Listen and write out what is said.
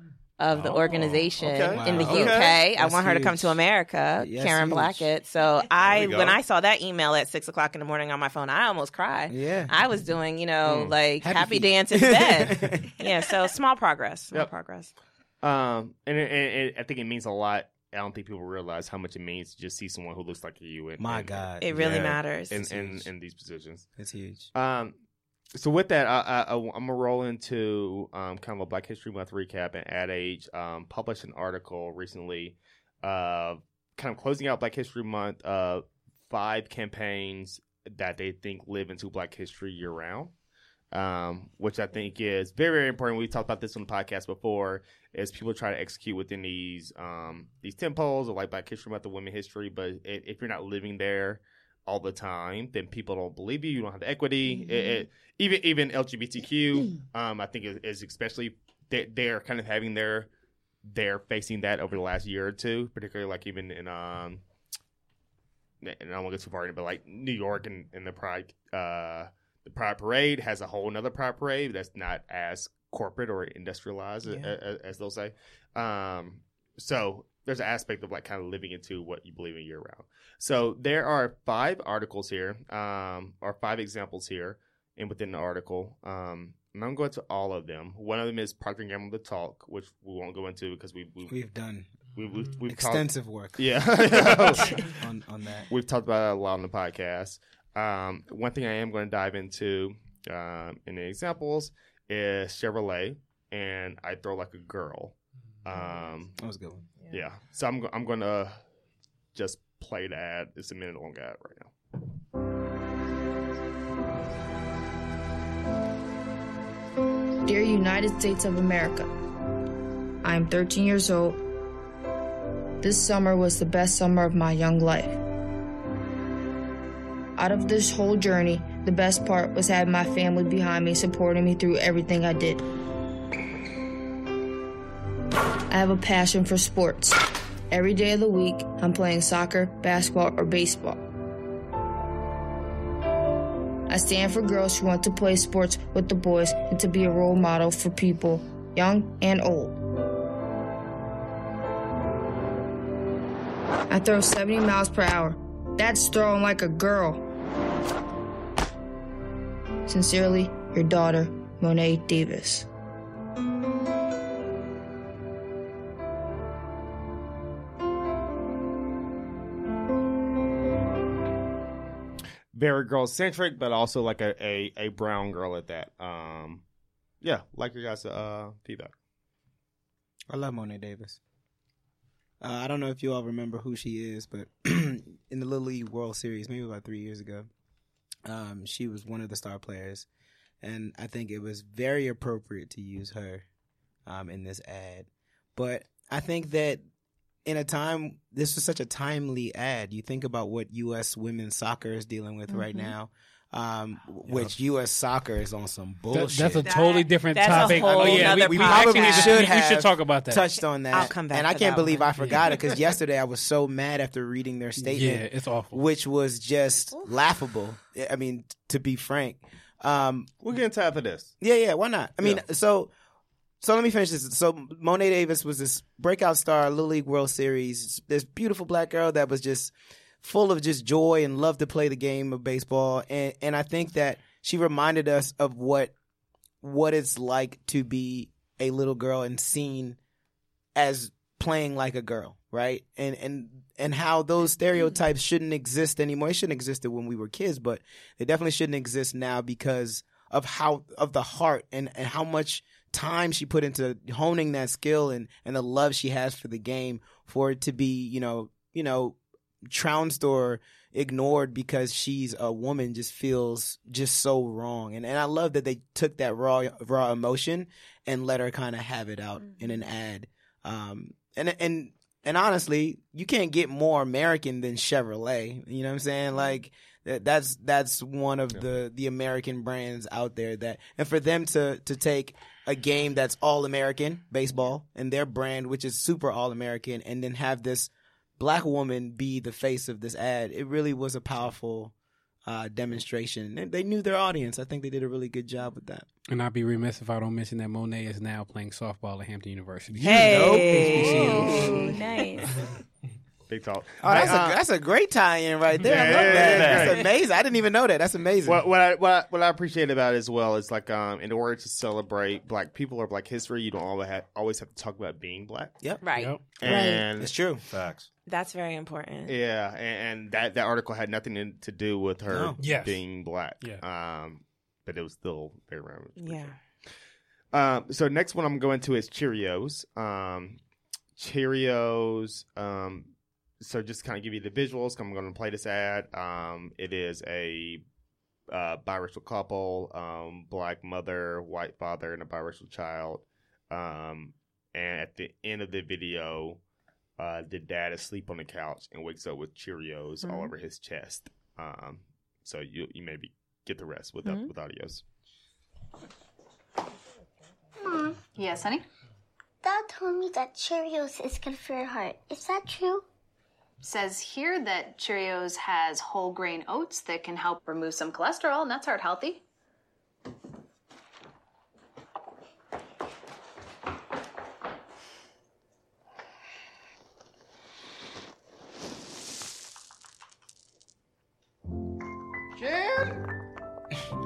Of the Oh, organization okay. in the Wow. UK, Okay. I That's want her to come huge. to America, Yes, Karen huge. Blackett. So I, you go. when I saw that email at six o'clock in the morning on my phone, I almost cried. Yeah. I was doing, you know, Mm. like Happy happy, feet. dance in bed. yeah. So small progress. Small Yep. progress. Um, and it, it, it- I think it means a lot. I don't think people realize how much it means to just see someone who looks like you. In, My in- God. It really Yeah. matters. in, It's in, huge. in these positions. It's huge. Um, so with that, I, I, am gonna roll into um, kind of a Black History Month recap. And Ad Age um, published an article recently, uh, kind of closing out Black History Month. Uh, five campaigns that they think live into Black History year round. Um, which I think is very, very important. We've talked about this on the podcast before. Is people try to execute within these um, these temples or like Black History Month or Women History, but i if you're not living there, all the time, then people don't believe you. You don't have the equity. It- it- even even LGBTQ, um, I think is, is especially they, they're kind of having their they're facing that over the last year or two, particularly like even in um, and I don't want to get too far in, but like New York and, and the Pride uh the Pride Parade has a whole another Pride Parade that's not as corporate or industrialized a- a- as, they'll say. Um, so there's an aspect of like kind of living into what you believe in year round. So there are five articles here, um, or five examples here, and within the article, um, and I'm going to all of them. One of them is Procter and Gamble the talk, which we won't go into because we we we We've done Mm-hmm. we we've, we've talked. extensive work Yeah. on, on that. We've talked about it a lot on the podcast. Um, one thing I am going to dive into um, in the examples is Chevrolet, and I throw like a girl. Um, That was a good one. yeah, so I'm go- I'm going to just play the ad. It's a minute long ad right now. Dear United States of America, I am 13 years old. This summer was the best summer of my young life. Out of this whole journey, the best part was having my family behind me supporting me through everything I did. I have a passion for sports. Every day of the week, I'm playing soccer, basketball, or baseball. I stand for girls who want to play sports with the boys and to be a role model for people, young and old. I throw 70 miles per hour. That's throwing like a girl. Sincerely, your daughter, Monet Davis. very girl centric, but also like a, a, a brown girl at that. Um, yeah, like your guys' uh, feedback. I love Monet Davis. Uh, I don't know if you all remember who she is, but in the Little League World Series, maybe about three years ago, um, she was one of the star players, and I think it was very appropriate to use her um, in this ad. But I think that in a time, this was such a timely ad. You think about what U.S. women's soccer is dealing with right now, um, which U.S. soccer is on some That- bullshit. that's a That- totally different that's a topic. whole oh yeah, nother we, we podcast. actually need to- Should we- we have should talk about that. touched on that. I'll come back And I to can't that believe one. I forgot it because yesterday I was so mad after reading their yeah, statement, it's awful. which was just laughable. I mean, to be frank. Um, We'll get into after this. yeah, yeah. Why not? I mean, so so let me finish this. So Monet Davis was this breakout star, Little League World Series. This beautiful black girl that was just full of just joy and loved to play the game of baseball, and and I think that she reminded us of what what it's like to be a little girl and seen as playing like a girl, right? And and and how those stereotypes shouldn't exist anymore. It shouldn't existed when we were kids, but they definitely shouldn't exist now because of how of the heart and, and how much time she put into honing that skill and, and the love she has for the game for it to be, you know, you know, trounced or ignored because she's a woman just feels just so wrong. And and I love that they took that raw raw emotion and let her kind of have it out in an ad. Um and and and honestly, you can't get more American than Chevrolet. You know what I'm saying? Like that, that's that's one of the the American brands out there that and for them to to take a game that's all American, baseball, and their brand which is super all American and then have this black woman be the face of this ad. It really was a powerful uh, demonstration. And they knew their audience. I think they did a really good job with that. And I'd be remiss if I don't mention that Monet is now playing softball at Hampton University. Ooh, Hey. nice. Big talk. Oh, that's, But, uh, a, that's a great tie-in right there. I Yeah, love yeah, that. yeah, That's yeah. amazing. I didn't even know that. That's amazing. What, what I what I, what I appreciate about it as well is like um in order to celebrate black people or black history, you don't always have always have to talk about being black. Right. Yep. And it's true. Facts. That's very important. yeah, and, and that that article had nothing in, to do with her No. Yes. being black. Yeah. Um, but it was still very relevant. Yeah. Um, so next one I'm going to is Cheerios. Um, Cheerios. Um, so just kind of give you the visuals. I'm going to play this ad. Um, it is a uh, biracial couple, um, black mother, white father, and a biracial child. Um, and at the end of the video, uh, the dad is asleep on the couch and wakes up with Cheerios all Mhm. over his chest. Um, so you you maybe get the rest without with audios. Yes, honey? Hmm. Dad told me that Cheerios is good for your heart. Is that true? Says here that Cheerios has whole grain oats that can help remove some cholesterol, and that's heart healthy.